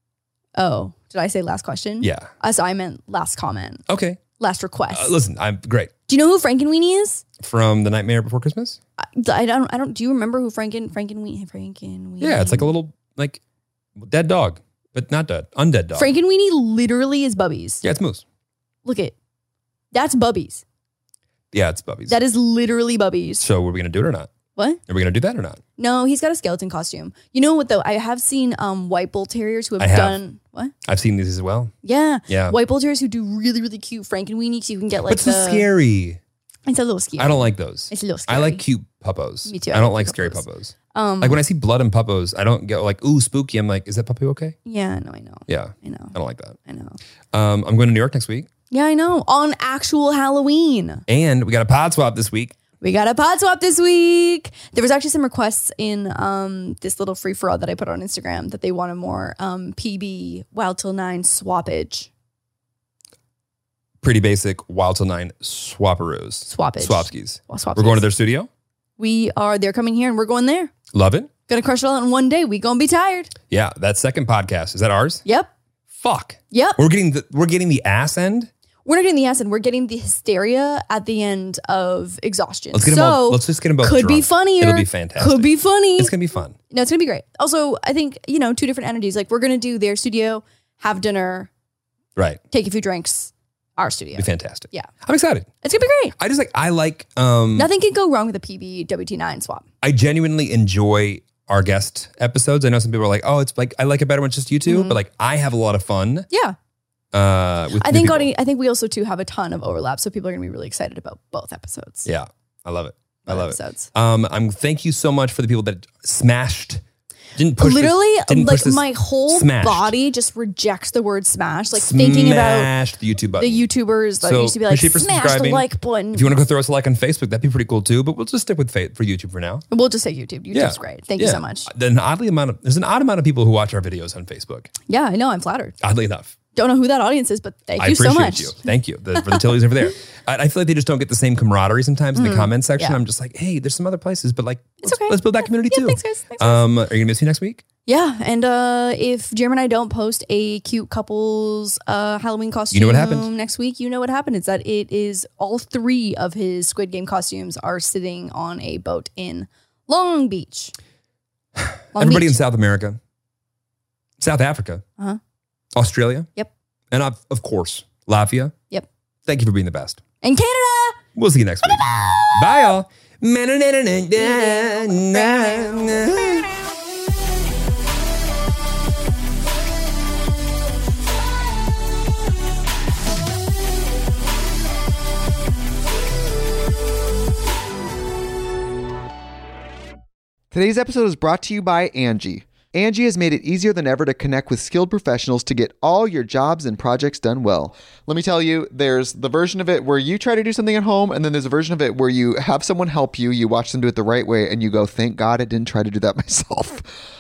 Oh, did I say last question? Yeah. Uh, so I meant last comment, Okay. last request. Uh, listen, I'm great. do you know who Frankenweenie is? From The Nightmare Before Christmas? I, I don't. I don't. Do you remember who Franken Frankenweenie Frankenweenie? Yeah, it's like a little like dead dog, but not dead, undead dog. Frankenweenie literally is Bubbies. yeah, it's moose. Look it. That's Bubbies. Yeah, it's Bubbies. That is literally Bubbies. so were we gonna do it or not? What? Are we going to do that or not? No, he's got a skeleton costume. You know what though? I have seen um white bull terriers who have, I have. done what? I've seen these as well. Yeah. Yeah. White bull terriers who do really, really cute Frankenweenies. You can get but like it's so the scary. It's a little scary. I don't like those. It's a little scary. I like cute puppos. Me too, I don't like scary puppos. Um. Like when I see blood and puppos, I don't go like, ooh, spooky. I'm like, is that puppy okay? yeah. No, I know. Yeah. I know. I don't like that. I know. Um, I'm going to New York next week. Yeah, I know. On actual Halloween. And we got a pod swap this week. We got a pod swap this week. There was actually some requests in um, this little free for all that I put on Instagram that they wanted more um, PB Wild Till Nine swappage. Pretty basic, wild till nine swapperoos. Swappage. Swapskis. Well, swapsies. We're going to their studio. We are. They're coming here, and we're going there. Love it. Gonna crush it all in one day. We gonna be tired. Yeah. That second podcast. Is that ours? Yep. Fuck. Yep. We're getting the we're getting the ass end. We're not getting the acid. We're getting the hysteria at the end of exhaustion. Let's get so them both. Let's just get them both. could be drunk. funnier. It'll be fantastic. Could be funny. It's gonna be fun. No, it's gonna be great. Also, I think you know two different energies. Like we're gonna do their studio, have dinner, Right. take a few drinks, our studio. Be fantastic. Yeah. I'm excited. It's gonna be great. I just like I like um Nothing can go wrong with a PB WT9 swap. I genuinely enjoy our guest episodes. I know some people are like, oh, it's like I like it better when it's just you 2 but like I have a lot of fun. Yeah, Uh, Mm-hmm. I with new think people. audi- I think we also too have a ton of overlap, so people are gonna be really excited about both episodes. Yeah, I love it. I Both love it. episodes. Um, I'm thank you so much for the people that smashed, didn't push this- Literally, didn't push like this- my whole smashed. body just rejects the word smash. Like thinking about smashed the YouTube button. the YouTubers that So, used to be like appreciate for smash the subscribing. like button. if you want to go throw us a like on Facebook, that'd be pretty cool too. But we'll just stick with faith for YouTube for now. we'll just say YouTube. YouTube's Yeah. great. Thank you Yeah. so much. An oddly amount of there's an odd amount of people who watch our videos on Facebook. Yeah, I know. I'm flattered. Oddly enough, Don't know who that audience is, but thank I you so appreciate much. you. Thank you. The volatility's over there. I, I feel like they just don't get the same camaraderie sometimes in the comment section. Mm-hmm. Yeah. I'm just like, hey, there's some other places, but like, let's, okay. let's build that community Yeah, too. thanks, guys. Thanks, guys. Um, are you gonna miss me next week? Yeah, and uh, if Jeremy and I don't post a cute couple's uh, Halloween costume, know what happened. next week. You know what happened? It's that it is all three of his Squid Game costumes are sitting on a boat in Long Beach. Long Everybody in Beach. South America, South Africa, Uh-huh. Australia. Yep. And of, of course, Latvia. Yep. Thank you for being the best. and Canada. We'll see you next week. Bye, y'all. Today's episode is brought to you by Angie. Angie has made it easier than ever to connect with skilled professionals to get all your jobs and projects done well. Let me tell you, there's the version of it where you try to do something at home, and then there's a version of it where you have someone help you, you watch them do it the right way, and you go, thank God I didn't try to do that myself.